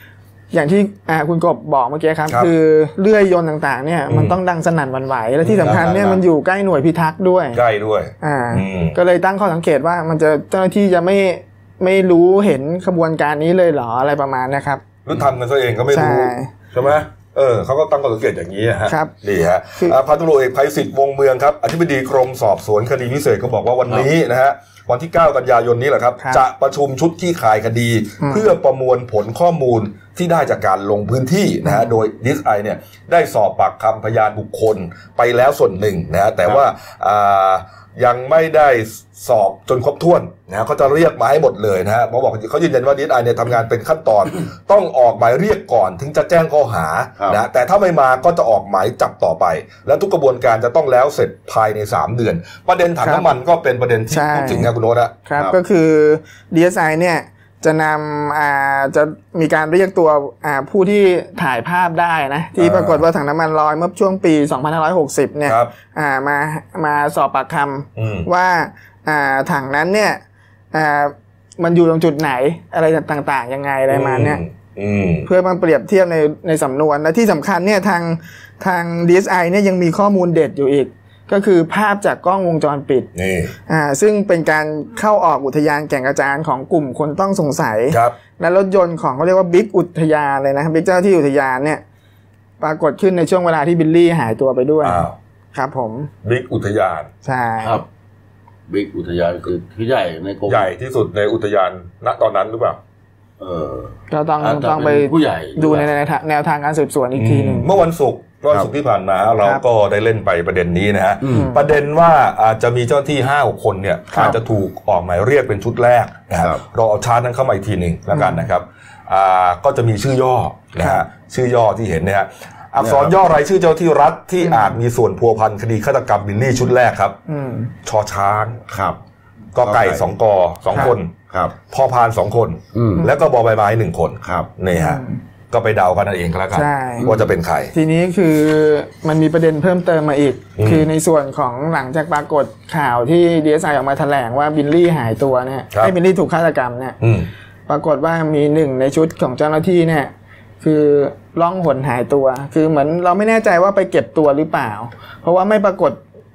อย่างที่อ่าคุณกบบอกเมื่อกี้ครับ ครับ คือเลื่อยยนต์ต่างๆ เนี่ย อืม มันต้องดังสนั่นหวันไหว และที่สำคัญเนี่ย ดังๆ มันอยู่ใกล้หน่วยพิทักษ์ด้วย ใกล้ด้วย อ่า อืม ก็เลยตั้งข้อสังเกตว่ามันจะเจ้าหน้าที่จะไม่ไม่รู้เห็นขบวนการนี้เลยเหรออะไรประมาณเนะครับ หรือทำกันซะเองก็ไม่รู้ ใช่ ใช่ไหมเออเขาก็ตั้งข้อสังเกตอย่างนี้อะฮะ ครับ นี่ฮะ คือ อ่าพันตำรวจเอกภัยศิษฐ์วงเมืองครับอธิบดีกรมสอบสวนคดีพิเศษก็บอกว่าวันนี้นะฮะวันที่ 9 กันยายนนี้แหละครับ ครับ จะประชุมชุดที่ขายคดี เพื่อประมวลผลข้อมูลที่ได้จากการลงพื้นที่นะฮะโดยดิสไอเนี่ยได้สอบปากคำพยานบุคคลไปแล้วส่วนหนึ่งนะฮะแต่ว่าอ่ายังไม่ได้สอบจนครบถ้วนนะฮะเขาจะเรียกมาให้หมดเลยนะฮะเพราะบอกเขายืนยันว่าดิสไอเนี่ยทำงานเป็นขั้นตอน ต้องออกหมายเรียกก่อนถึงจะแจ้งข้อหา ครับ นะ แต่ถ้าไม่มาก็จะออกหมายจับต่อไป และทุกกระบวนการจะต้องแล้วเสร็จภายใน 3 เดือน ประเด็นถัง ครับ น้ำมันก็เป็นประเด็นที่ ใช่ พูดถึงนะคุณโนตนะครับ ครับ ก็คือ DSI เนี่ยจะนำอ่าจะมีการเรียกตัวอ่าผู้ที่ถ่ายภาพได้นะ ที่ปรากฏว่าถังน้ำมันลอยเมื่อช่วงปี 2560 เนี่ย ครับ อ่ามามาสอบปากค อืม ำว่าอ่าถังนั้นเนี่ยอ่ามันอยู่ตรงจุดไหนอะไรต่างๆ ยังไงอะไรประมาณเนี่ย อืม เพื่อมาเปรียบเทียบในในสำนวนและที่สำคัญเนี่ยทางทาง DSI เนี่ยยังมีข้อมูลเด็ดอยู่อีก ก็คือภาพจากกล้องวงจรปิด นี่ อ่าซึ่งเป็นการเข้าออกอุทยานแก่งกระจานของกลุ่มคนต้องสงสัย ครับ และรถยนต์ของเขาเรียกว่าบิ๊กอุทยานเลยนะบิ๊กเจ้าที่อุทยานเนี่ยปรากฏขึ้นในช่วงเวลาที่บิลลี่หายตัวไปด้วย อ้าว ครับผม บิ๊กอุทยาน ใช่ ครับบิ๊กอุทยานคือที่ใหญ่ในกรม ใหญ่ที่สุดในอุทยานณตอนนั้นหรือเปล่า เออ ก็ต้อง อาจจะ ต้องไป เป็นผู้ใหญ่ ดูในแนวทางแนวทางการสืบสวนอีกทีหนึ่ง เมื่อวันศุกร์เมื่อวันศุกร์ที่ผ่านมาเราก็ได้เล่นไปประเด็นนี้นะฮะ อืม ประเด็นว่าอาจจะมีเจ้าหน้าที่ห้าหกคนเนี่ย ครับ อาจจะถูกออกหมายเรียกเป็นชุดแรกนะฮะ ครับ เราเอาชาร์ตนั้นเข้ามาอีกทีหนึ่งแล้วกันนะครับอ่าก็จะมีชื่อย่อนะ ครั ฮะ บ ชื่อย่อที่เห็นเนี่ยฮะอักษรย่อรายชื่อเจ้าที่รัฐที่ อืม อาจมีส่วนพัวพันคดีฆาตกรรมบิลลี่ชุดแรกครับ อืม ชอช้าง ครับ ก็ไก่ กอไก่ สองกอสอง ครับ คน ครับ พอพานสองคน อืม แล้วก็บอใบไม้หนึ่งคน ครับ นี่ฮะ อืม ก็ไปเดากันนั่นเองก็แล้วกัน ใช่ ว่าจะเป็นใคร ทีนี้คือมันมีประเด็นเพิ่มเติมมาอีก อืม คือในส่วนของหลังจากปรากฏข่าวที่ดีเอสไอออกมาแถลงว่าบิลลี่หายตัวเนี่ยให้บิลลี่ถูกฆาตกรรมเนี่ย อืม ปรากฏว่ามีหนึ่งในชุดของเจ้าหน้าที่เนี่ย คือล่องหนหายตัว คือเหมือนเราไม่แน่ใจว่าไปเก็บตัวหรือเปล่า เพราะว่าไม่ปรากฏ